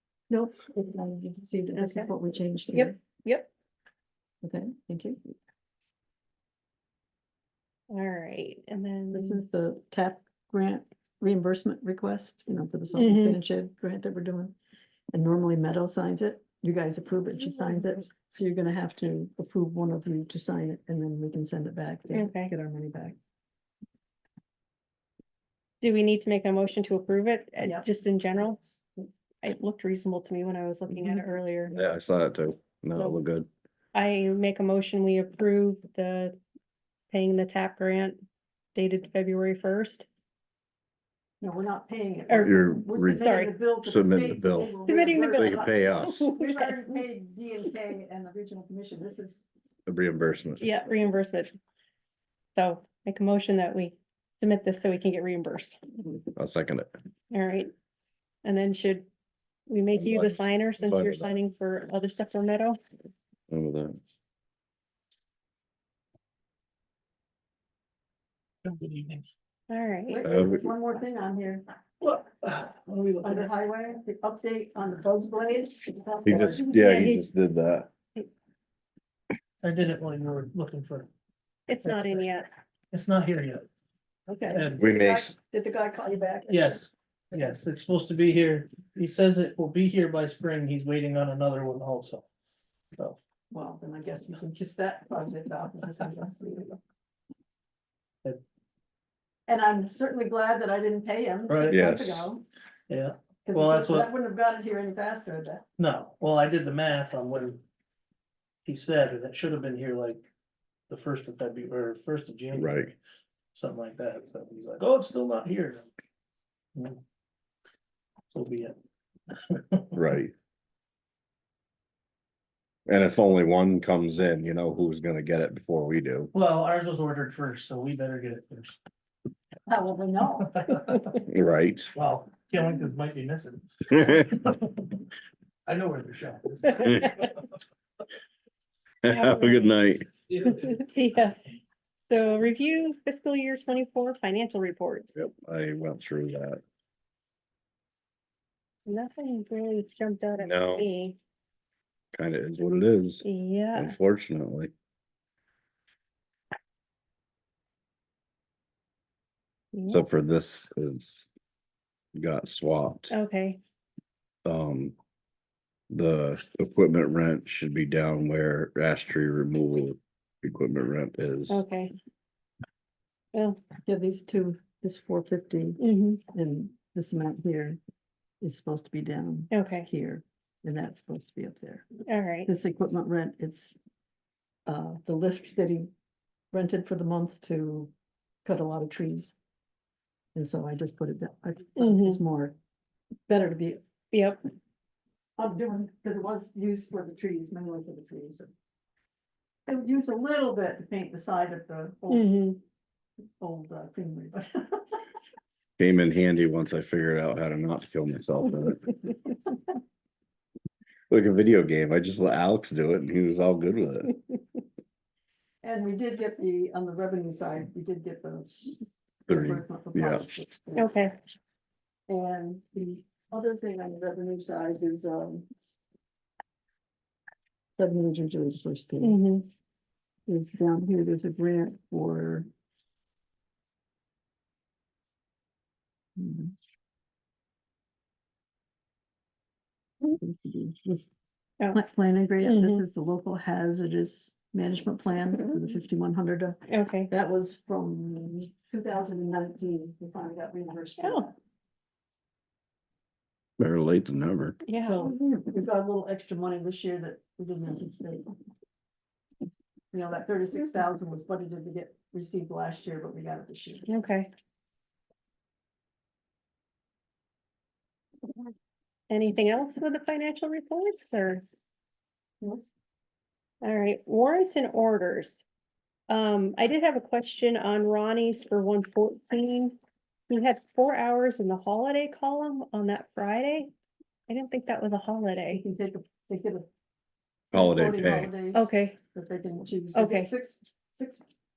Nope, it- uh, you can see that this is Okay. what we changed Yep, here. yep. Okay, thank you. All right, and then. This is the TAP grant reimbursement request, you know, for the Mhm. Salt Fin and Shed grant that we're doing. And normally Meadow signs it, you guys approve it, she signs it, so you're gonna have to approve one of you to sign it, and then we can send it back, to Okay. get our money back. Do we need to make a motion to approve it, uh, Yep. just in general? It looked reasonable to me when I was looking Mhm. at it earlier. Yeah, I saw it too. No, it looked good. I make a motion, we approve the paying the TAP grant dated February first. No, we're not paying it. Or- we're- You're we're submitting re- sorry. the bill to Submitting the state, so bill. they will Submitting the reimburse They bill. could us. pay us We've already paid D and K and the regional commission, this is the reimbursement. Yeah, reimbursement. So make a motion that we submit this so we can get reimbursed. I'll second it. All right. And then should we make you the Fine. signer since Fine you're with that. signing for other stuff for Meadow? And with that, All Wait, right. Uh, There's we- one more thing on here. uh, Under highway, the update on the buzz blades. He just, Yeah, yeah, he he- just did that. I did it when we were looking for, It's not in yet. it's not here yet. Okay. And We Did the guy- make, Did the guy call you back? yes, yes, it's supposed to be here. He says it will be here by spring. He's waiting on another one also. So, Well, then I guess you can kiss that project off. And I'm certainly glad that I didn't pay him. six Right. months Yes. ago, 'cause yeah, he Well, that's said, what- I wouldn't have got it here any faster than. no, well, I did the math on what he said, and it should have been here like the first of February, or first of January. Right. Something like that. So he's like, oh, it's still not here. Hmm. So be it. right. And if only one comes in, you know who's gonna get it before we do. Well, ours was ordered first, so we better get it first. How will we know? Right. Well, Killington might be missing. I know where the shop is. Have a good night. Yeah. So review fiscal year twenty-four financial reports. Yep, I went through that. Nothing really jumped out at No. me. Kinda is what it is, Yeah. unfortunately. yeah. Except for this is got swapped. Okay, um. The equipment rent should be down where ash tree removal equipment rent is. okay. Well, Yeah, these two, this four fifty mhm, and this amount here is supposed to be down okay, here, and that's supposed to be up there. all right. this equipment rent, it's uh, the lift that he rented for the month to cut a lot of trees. And so I just put it down, I, it's more, better to be. Yep, I'm doing, because it was used for the trees, mainly for the trees. It would use a little bit to paint the side of the old, mhm, old uh, creamery, but Came in handy once I figured out how to not kill myself in it. Like a video game, I just let Alex do it and he was all good with it. And we did get the, on the revenue side, we did get the. Three, reimbursement for yeah. projects. okay, And the other thing on the revenue side is, um. Revenue is usually the first page, mhm, is down here, there's a grant for. Hmm. This Oh. pla- Planning grant, this Mhm. is the local hazardous management plan for the fifty-one hundred, okay. that was from two thousand and nineteen, we finally got reimbursed. for Oh. that. better late than never. Yeah, So we've got a little extra money this year that we didn't anticipate. You know, that thirty-six thousand was budgeted to get received last year, but we got it this year. okay. Anything else with the financial reports or? No. All right, warrants and orders. Um, I did have a question on Ronnie's for one fourteen. We had four hours in the holiday column on that Friday. I didn't think that was a They holiday. can take a, they get a. Holiday 40 pay, holidays Okay, That they can choose. They get Okay. Six, six